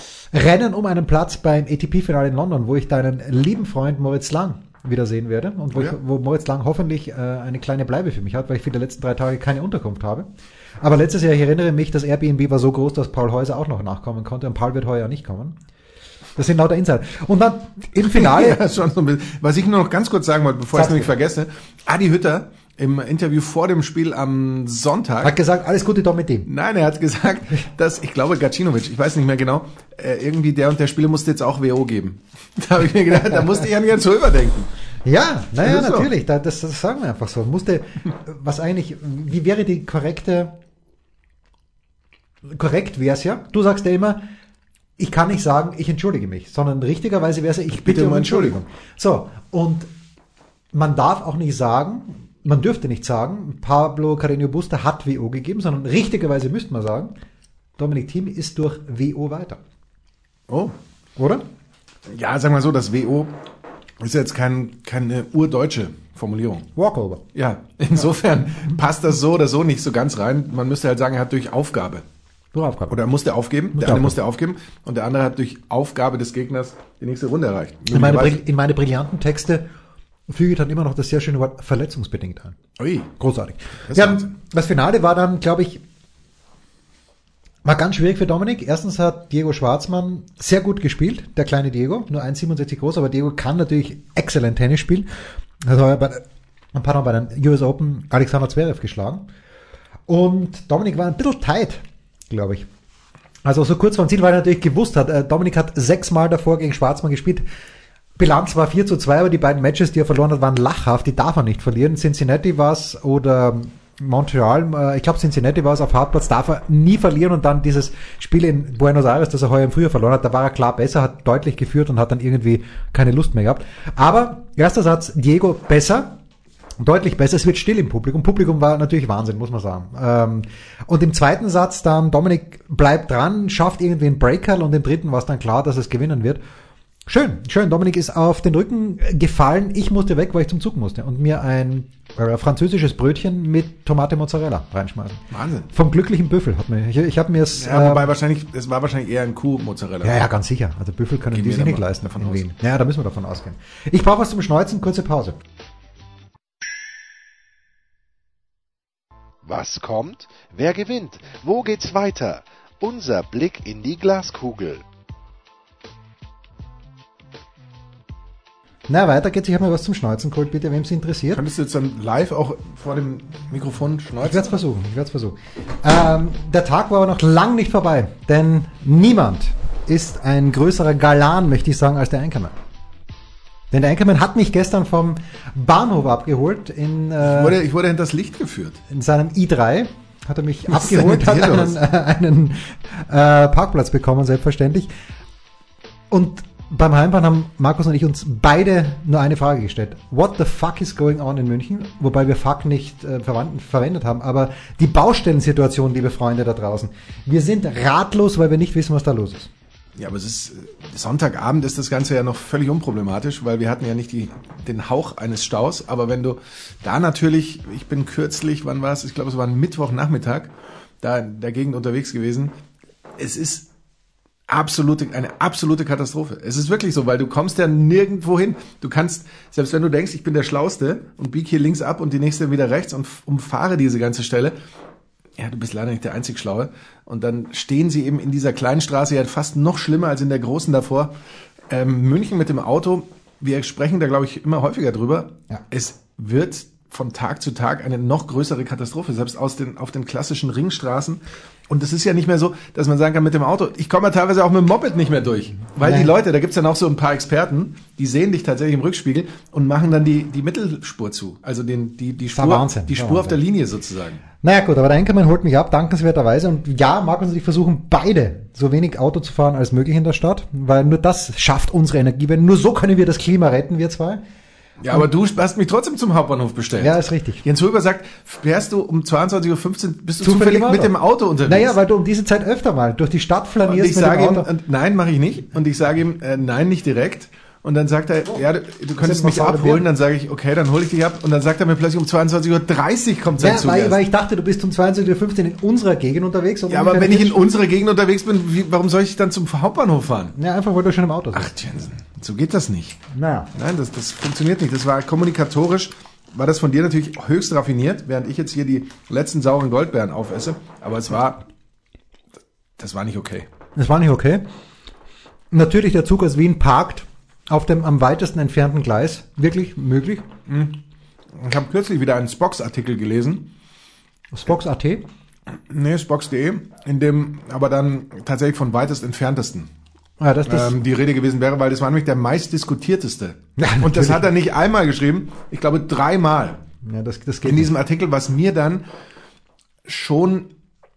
Rennen um einen Platz beim ATP-Finale in London, wo ich deinen lieben Freund Moritz Lang wiedersehen werde und wo, Ja. ich, wo Moritz Lang hoffentlich äh, eine kleine Bleibe für mich hat, weil ich für die letzten drei Tage keine Unterkunft habe. Aber letztes Jahr, ich erinnere mich, das Airbnb war so groß, dass Paul Häuser auch noch nachkommen konnte und Paul wird heuer nicht kommen. Das sind lauter Insider. Und dann im Finale, Ja, schon so ein bisschen. Was ich nur noch ganz kurz sagen wollte, bevor ich es Sag's nämlich vergesse. Adi Hütter im Interview vor dem Spiel am Sonntag hat gesagt, alles Gute doch mit dem. Nein, er hat gesagt, dass, ich glaube, Gacinovic, ich weiß nicht mehr genau, äh, irgendwie der und der Spieler musste jetzt auch WO geben. Da habe ich mir gedacht, da musste ich an Jens Röber denken. Ja, naja, Das ist so. natürlich. Da, das, das sagen wir einfach so. Musste, was eigentlich, wie wäre die korrekte, korrekt wäre es ja. Du sagst ja immer, ich kann nicht sagen, ich entschuldige mich, sondern richtigerweise wäre es ja, ich bitte um Entschuldigung. So, und man darf auch nicht sagen, man dürfte nicht sagen, Pablo Carreño Busta hat WO gegeben, sondern richtigerweise müsste man sagen, Dominik Thiem ist durch WO weiter. Oh. Oder? Ja, sagen wir so, das WO ist jetzt kein, keine urdeutsche Formulierung. Walkover. Ja, insofern passt das so oder so nicht so ganz rein. Man müsste halt sagen, er hat durch Aufgabe. Nur Aufgabe. Oder er musste aufgeben, der er eine musste aufgeben und der andere hat durch Aufgabe des Gegners die nächste Runde erreicht. In meine, Brill- in meine brillanten Texte füge ich dann immer noch das sehr schöne Wort verletzungsbedingt ein. Ui. Großartig. Das ja, Wahnsinn. das Finale war dann, glaube ich, war ganz schwierig für Dominik. Erstens hat Diego Schwarzmann sehr gut gespielt, der kleine Diego, nur 1,67 groß, aber Diego kann natürlich exzellent Tennis spielen. Hat heuer bei, pardon, bei den US Open Alexander Zverev geschlagen. Und Dominik war ein bisschen tight, glaube ich. Also so kurz vor dem Ziel, weil er natürlich gewusst hat, äh, Dominik hat sechsmal davor gegen Schwarzmann gespielt. Bilanz war 4 zu 2, aber die beiden Matches, die er verloren hat, waren lachhaft. Die darf er nicht verlieren. Cincinnati war es oder Montreal, äh, ich glaube Cincinnati war es auf Hartplatz, darf er nie verlieren. Und dann dieses Spiel in Buenos Aires, das er heuer im Frühjahr verloren hat, da war er klar besser, hat deutlich geführt und hat dann irgendwie keine Lust mehr gehabt. Aber erster Satz, Diego besser, Deutlich besser, es wird still im Publikum. Publikum war natürlich Wahnsinn, muss man sagen. Ähm, und im zweiten Satz dann, Dominik bleibt dran, schafft irgendwie einen Breaker und im dritten war es dann klar, dass es gewinnen wird. Schön, schön. Dominik ist auf den Rücken gefallen. Ich musste weg, weil ich zum Zug musste und mir ein äh, französisches Brötchen mit Tomate Mozzarella reinschmeißen. Wahnsinn. Vom glücklichen Büffel hat mir. Ich, ich habe mir es. Ja, ähm, wobei wahrscheinlich, es war wahrscheinlich eher ein Kuh-Mozzarella. ja, ja, ganz sicher. Also Büffel können Gehen die wir sich da nicht mal leisten davon in aus. Wien. Ja, da müssen wir davon ausgehen. Ich brauche was zum Schneuzen, kurze Pause. Was kommt? Wer gewinnt? Wo geht's weiter? Unser Blick in die Glaskugel. Na, weiter geht's. Ich habe mir was zum Schneuzen geholt, bitte, wem's interessiert. Könntest du jetzt dann live auch vor dem Mikrofon Ich werde schneuzen? es versuchen, ich werde es versuchen. Ähm, der Tag war aber noch lang nicht vorbei, denn niemand ist ein größerer Galan, möchte ich sagen, als der Anchorman. Denn der Anchorman hat mich gestern vom Bahnhof abgeholt in, Ich äh, wurde, ich wurde hinters Licht geführt. in seinem i3. Hat er mich Was ist denn abgeholt, mit hat dir einen, los? äh, einen äh, Parkplatz bekommen, selbstverständlich. Und beim Heimfahren haben Markus und ich uns beide nur eine Frage gestellt. What the fuck is going on in München? Wobei wir fuck nicht äh, verwandt, verwendet haben, aber die Baustellensituation, liebe Freunde da draußen. Wir sind ratlos, weil wir nicht wissen, was da los ist. Ja, aber es ist äh, Sonntagabend ist das Ganze ja noch völlig unproblematisch, weil wir hatten ja nicht die, den Hauch eines Staus. Aber wenn du da natürlich, ich bin kürzlich, wann war es? Ich glaube, es war ein Mittwochnachmittag, da in der Gegend unterwegs gewesen. Es ist absolute, eine absolute Katastrophe. Es ist wirklich so, weil du kommst ja nirgendwo hin. Du kannst, selbst wenn du denkst, ich bin der Schlauste und bieg hier links ab und die nächste wieder rechts und f- umfahre diese ganze Stelle, ja, du bist leider nicht der einzig Schlaue. Und dann stehen sie eben in dieser kleinen Straße, ja fast noch schlimmer als in der großen davor. Ähm, München mit dem Auto, wir sprechen da, glaube ich, immer häufiger drüber. Ja. Es wird von Tag zu Tag eine noch größere Katastrophe, selbst aus den, auf den klassischen Ringstraßen. Und es ist ja nicht mehr so, dass man sagen kann, mit dem Auto, ich komme ja teilweise auch mit dem Moped nicht mehr durch. Weil die Nee. Leute, da gibt's dann auch so ein paar Experten, die sehen dich tatsächlich im Rückspiegel und machen dann die, die Mittelspur zu. Also den, die, die Spur, Wahnsinn, die der Spur auf der Wahnsinn. Linie sozusagen. Naja gut, aber der Einkommen holt mich ab, dankenswerterweise. Und ja, Marc und ich versuchen beide so wenig Auto zu fahren als möglich in der Stadt, weil nur das schafft unsere Energiewende. Nur so können wir das Klima retten, wir zwei. Ja, aber du hast mich trotzdem zum Hauptbahnhof bestellt. Ja, ist richtig. Jens Rüber sagt, fährst du um 22.15 Uhr, bist du Zufällig zufällig im Auto. mit dem Auto unterwegs? Naja, weil du um diese Zeit öfter mal durch die Stadt und flanierst ich sage ihm, äh, Auto. und nein, mache ich nicht. Und ich sage ihm, äh, nein, nicht direkt. Und dann sagt er, ja, du, du könntest sind mich Oh, noch saure abholen. Birnen. Dann sage ich, okay, dann hole ich dich ab. Und dann sagt er mir plötzlich um 22.30 Uhr kommt sein ja, Zug weil, erst. weil ich dachte, du bist um 22.15 Uhr in unserer Gegend unterwegs. und ja, aber ungefähr wenn ich in vier unserer Gegend unterwegs bin, wie, warum soll ich dann zum Hauptbahnhof fahren? Stunden- Ja, einfach, weil du schon im Auto bist. Ach, Jensen, so geht das nicht. Naja. Nein, das, das funktioniert nicht. Das war kommunikatorisch, war das von dir natürlich höchst raffiniert, während ich jetzt hier die letzten sauren Goldbeeren aufesse. Aber es war, das war nicht okay. Das war nicht okay. Natürlich, der Zug aus Wien parkt auf dem am weitesten entfernten Gleis. Wirklich möglich. Ich habe kürzlich wieder einen Spox-Artikel gelesen, Spox.at. nee, spox.de, in dem aber dann tatsächlich von weitest entferntesten Ja, Ah, das, das, ähm, die Rede gewesen wäre, weil das war nämlich der meistdiskutierteste. Ja, Und das natürlich. hat er nicht einmal geschrieben, ich glaube dreimal. ja, das, das In geht diesem Artikel, was mir dann schon